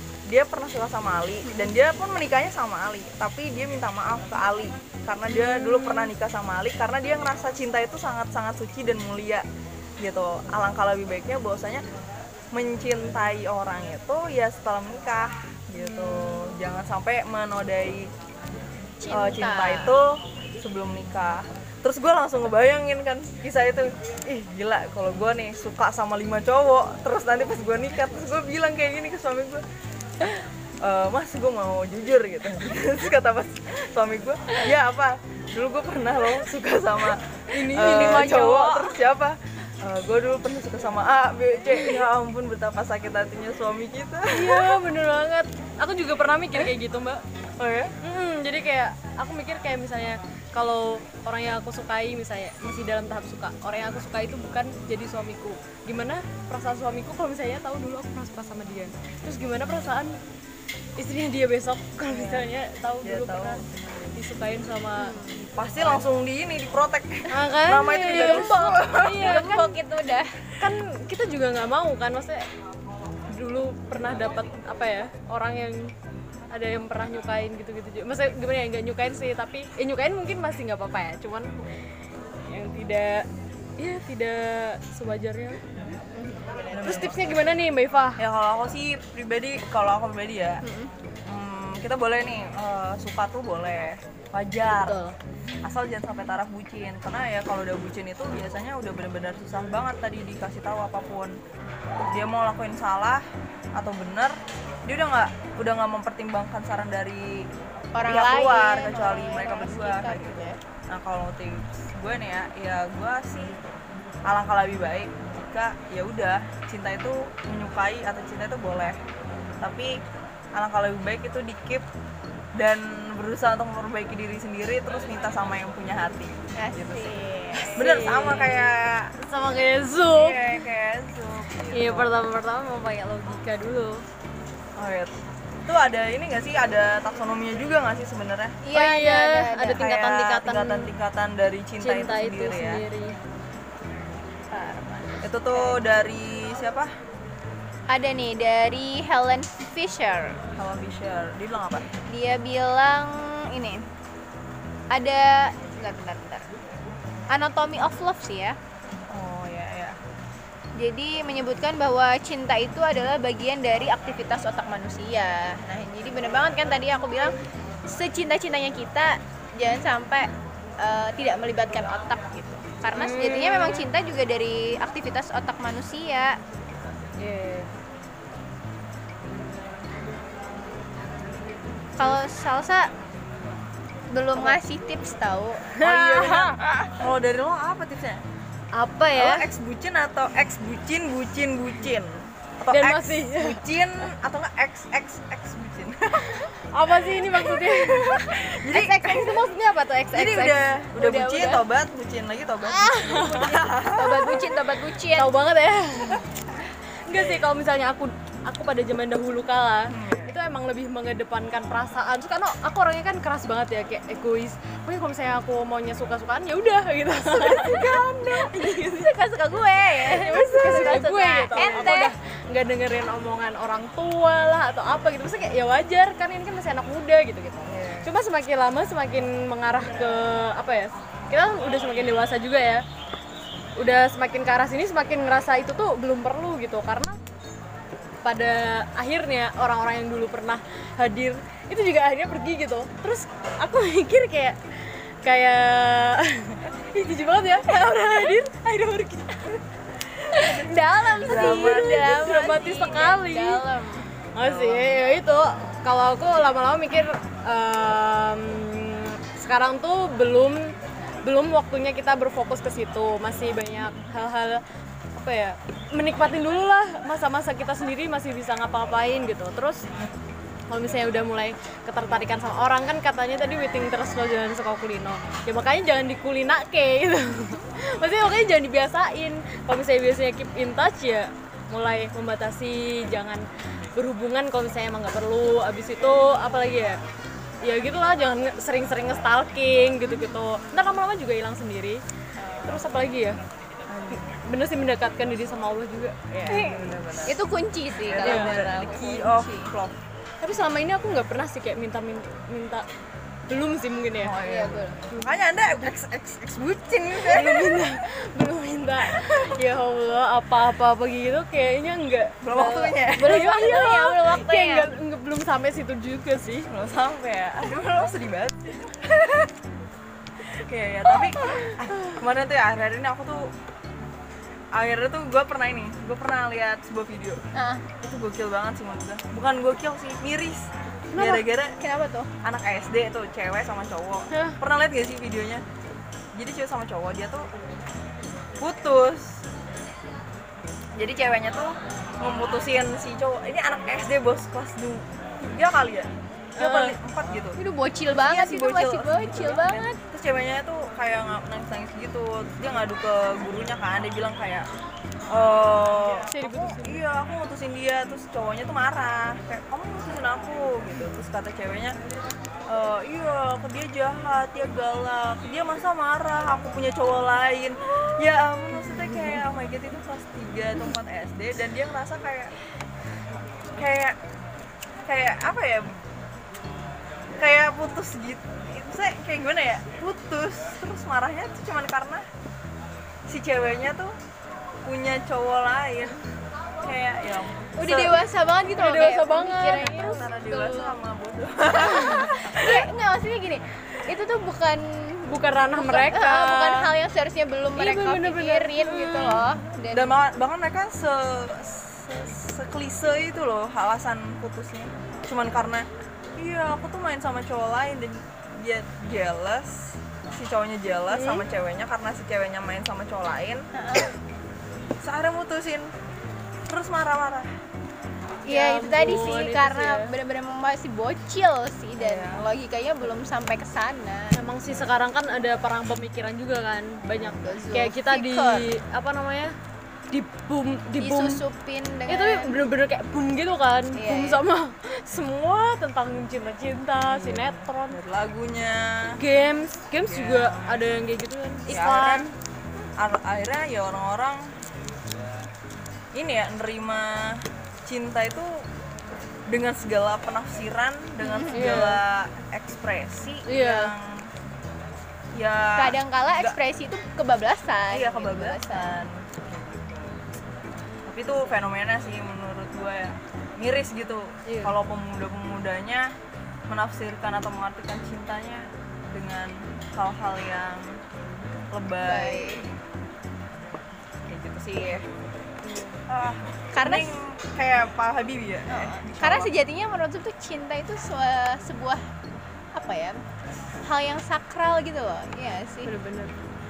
Dia pernah suka sama Ali dan dia pun menikahnya sama Ali tapi dia minta maaf ke Ali karena dia dulu pernah nikah sama Ali karena dia ngerasa cinta itu sangat sangat suci dan mulia gitu. Alangkah lebih baiknya bahwasanya mencintai orang itu ya setelah menikah gitu. Jangan sampai menodai uh, cinta. itu sebelum nikah. Terus gue langsung ngebayangin kan kisah itu ih gila kalau gue nih suka sama lima cowok terus nanti pas gue nikah terus gue bilang kayak gini ke suami gue "Eh, mas gue mau jujur gitu. Terus kata pas suami gue ya apa? Dulu gue pernah loh suka sama ini lima cowok." terus siapa gue dulu pernah suka sama A, B, C. Ya ampun betapa sakit hatinya suami kita. Iya, bener banget. Aku juga pernah mikir kayak gitu, Mbak. oh ya? Hmm, jadi kayak aku mikir kayak misalnya kalau orang yang aku sukai misalnya masih dalam tahap suka orang yang aku suka itu bukan jadi suamiku. Gimana perasaan suamiku? Kalau misalnya tahu dulu aku pernah suka sama dia. Terus gimana perasaan istrinya dia besok kalau misalnya tahu Dia dulu tahu. pernah disukain sama pasti langsung di ini diprotek ah, kan? nama itu Iya. digembok iya kan? Itu udah. Kan kita juga nggak mau kan maksudnya dulu pernah dapat apa ya orang yang ada yang pernah nyukain gitu-gitu juga. Maksudnya gimana ya nggak nyukain sih tapi ya nyukain mungkin masih nggak apa-apa ya cuman yang tidak ya tidak sewajarnya terus tipsnya gimana nih mbak Iva? Ya kalau aku sih pribadi kalau aku pribadi ya hmm, kita boleh nih eh, suka tuh boleh wajar. Betul. asal jangan sampai taraf bucin karena ya kalau udah bucin itu biasanya udah benar-benar susah banget tadi dikasih tahu apa pun. Dia mau lakuin salah atau bener dia udah nggak udah nggak mempertimbangkan saran dari Orang pihak lain, luar orang kecuali lain, mereka orang berdua kayak gitu gitu. ya. nah kalau tips gue nih ya ya gue sih alangkah lebih baik jika ya udah cinta itu menyukai atau cinta itu boleh. Tapi alangkah lebih baik itu di keep dan berusaha untuk memperbaiki diri sendiri terus minta sama yang punya hati. Gitu sih. Asik. bener sama kayak sama kayak Zoom. Kayak kayak Zup, gitu. iya pertama-pertama mau pakai logika dulu. Oh iya. Itu ada ini gak sih? Ada taksonominya juga gak sih sebenarnya? Iya, Oh ada, iya, ada, ada. Ada. tingkatan-tingkatan. tingkatan-tingkatan dari cinta, cinta itu, itu sendiri ya. sendiri itu tuh dari siapa Ada nih dari Helen Fisher. Helen Fisher dia bilang apa Dia bilang ini ada bentar, bentar, bentar. Anatomy of Love sih ya. oh ya ya Jadi menyebutkan bahwa cinta itu adalah bagian dari aktivitas otak manusia. Nah, jadi bener banget kan tadi aku bilang secinta-cintanya kita jangan sampai eh, tidak melibatkan otak Karena sejatinya memang cinta juga dari aktivitas otak manusia. Iya. Kalau salsa belum ngasih tips tahu. oh iya kalau dari lo apa tipsnya apa lo ya ex bucin atau ex bucin bucin bucin atau Dan ex masih. bucin atau enggak ex ex ex bucin. Apa sih ini maksudnya? Jadi XX itu maksudnya apa tuh? XX? jadi udah udah Udah, bucin udah. tobat bucin lagi tobat. Tobat bucin, tobat bucin. tahu banget ya. Enggak sih kalau misalnya aku aku pada zaman dahulu kala itu emang lebih mengedepankan perasaan. Terus karena aku orangnya kan keras banget ya kayak egois. Pokoknya kalau misalnya aku maunya suka sukaan ya udah gitu. Suka suka gue. Ya. suka suka gue gitu. Ente. Nggak dengerin omongan orang tua lah atau apa gitu. Maksudnya kayak ya wajar kan ini kan masih anak muda gitu gitu. Cuma semakin lama semakin mengarah ke apa ya kita udah semakin dewasa juga ya. Udah semakin ke arah sini semakin ngerasa itu tuh belum perlu gitu. Karena pada akhirnya orang-orang yang dulu pernah hadir itu juga akhirnya pergi gitu. Terus aku mikir kayak kayak jijik banget ya. Udah hadir ayo pergi dalam sih Dramatis. Dramatis sekali. dalam. Oh sih, ya itu. Kalau aku lama-lama mikir em, sekarang tuh belum belum waktunya kita berfokus ke situ. Masih banyak hal-hal apa ya menikmatin dulu lah masa-masa kita sendiri masih bisa ngapa-ngapain gitu. Terus kalau misalnya udah mulai ketertarikan sama orang kan katanya tadi waiting terus lo jangan suka kulino. Ya makanya jangan dikulinake gitu. Maksudnya makanya jangan dibiasain. Kalau misalnya biasanya keep in touch ya mulai membatasi jangan berhubungan kalau misalnya emang nggak perlu. Abis itu apalagi ya? Ya gitulah jangan sering-sering nge-stalking gitu-gitu. Ntar lama-lama juga hilang sendiri. Terus apa lagi ya? Bener sih mendekatkan diri sama Allah juga. Iya, benar-benar. itu kunci sih kalau Iya. benar aku. Key of kunci. love. Tapi selama ini aku nggak pernah sih kayak minta minta, minta belum sih mungkin ya Oh iya iya. betul Makanya Anda ex ex ex bucin gitu. belum minta belum minta ya Allah apa-apa apa gitu kayaknya nggak Belum waktunya. belum Iya, waktunya iya. belum kayak waktunya nggak nggak- belum sampai situ juga sih belum sampai ya aduh lo sedih banget oke ya tapi ah, kemarin tuh ya akhir-akhir ini aku tuh akhirnya tuh gue pernah ini gue pernah lihat sebuah video. Ah, itu gokil banget sih menurut gue bukan gokil sih miris. Gara-gara kenapa tuh? anak SD tuh cewek sama cowok. Hah? pernah lihat gak sih videonya? Jadi cewek sama cowok dia tuh putus. Jadi ceweknya tuh memutusin si cowok ini anak SD bos kelas dua tiga kali ya tiga Ah. kali empat gitu. Itu bocil banget Iya sih, itu masih bocil. banget. Terus ceweknya tuh kayak nggak nangis nangis gitu. Terus dia ngadu ke gurunya kan dia bilang kayak oh Saya aku, iya aku mutusin dia. Terus cowoknya tuh marah kayak kamu mutusin aku gitu. Terus kata ceweknya "Eh, iya ke dia jahat dia galak. Dia masa marah aku punya cowok lain. Ya ampun maksudnya kayak oh my god itu kelas 3 atau 4 SD dan dia ngerasa kayak kayak kayak apa ya kayak putus gitu. Saya kayak gimana ya? Putus terus marahnya tuh cuman karena si ceweknya tuh punya cowok lain. Kayak ya udah Se- dewasa banget gitu Udah dewasa banget. pemikirannya. antara dewasa sama bodoh. Iya, enggak maksudnya gini. Itu tuh bukan bukan ranah mereka. eh, bukan hal yang seharusnya belum Iya, mereka bener-bener. pikirin gitu loh. Dan, dan bahkan, bahkan mereka se, se seklise itu loh alasan putusnya. Cuman karena iya aku tuh main sama cowok lain dan dia jealous si cowoknya jealous sama ceweknya karena si ceweknya main sama cowok lain sekarang mutusin terus marah-marah Iya Ya itu tadi sih itu karena ya. benar-benar masih bocil sih dan Iya. logikanya belum sampai ke sana. emang sih sekarang kan ada perang pemikiran juga kan banyak kayak kita di apa namanya di boom di boom Disusupin dengan ya tapi bener-bener kayak boom gitu kan Iya, boom iya. sama semua tentang cinta-cinta sinetron dari lagunya games games Iya. juga ada yang kayak gitu kan Ya, iklan akhirnya, akhirnya ya orang-orang ini ya nerima cinta itu dengan segala penafsiran dengan segala ekspresi Iya. yang ya kadang-kala nggak- ekspresi itu kebablasan. iya gitu. Tapi itu fenomena sih menurut gue ya miris gitu Iya. kalau pemuda-pemudanya menafsirkan atau mengartikan cintanya dengan hal-hal yang lebay kayak gitu sih ah, Karena kayak Pak Habibie ya eh, Karena sejatinya menurut tuh cinta itu se- sebuah apa ya? Hal yang sakral gitu loh. Iya sih. bener-bener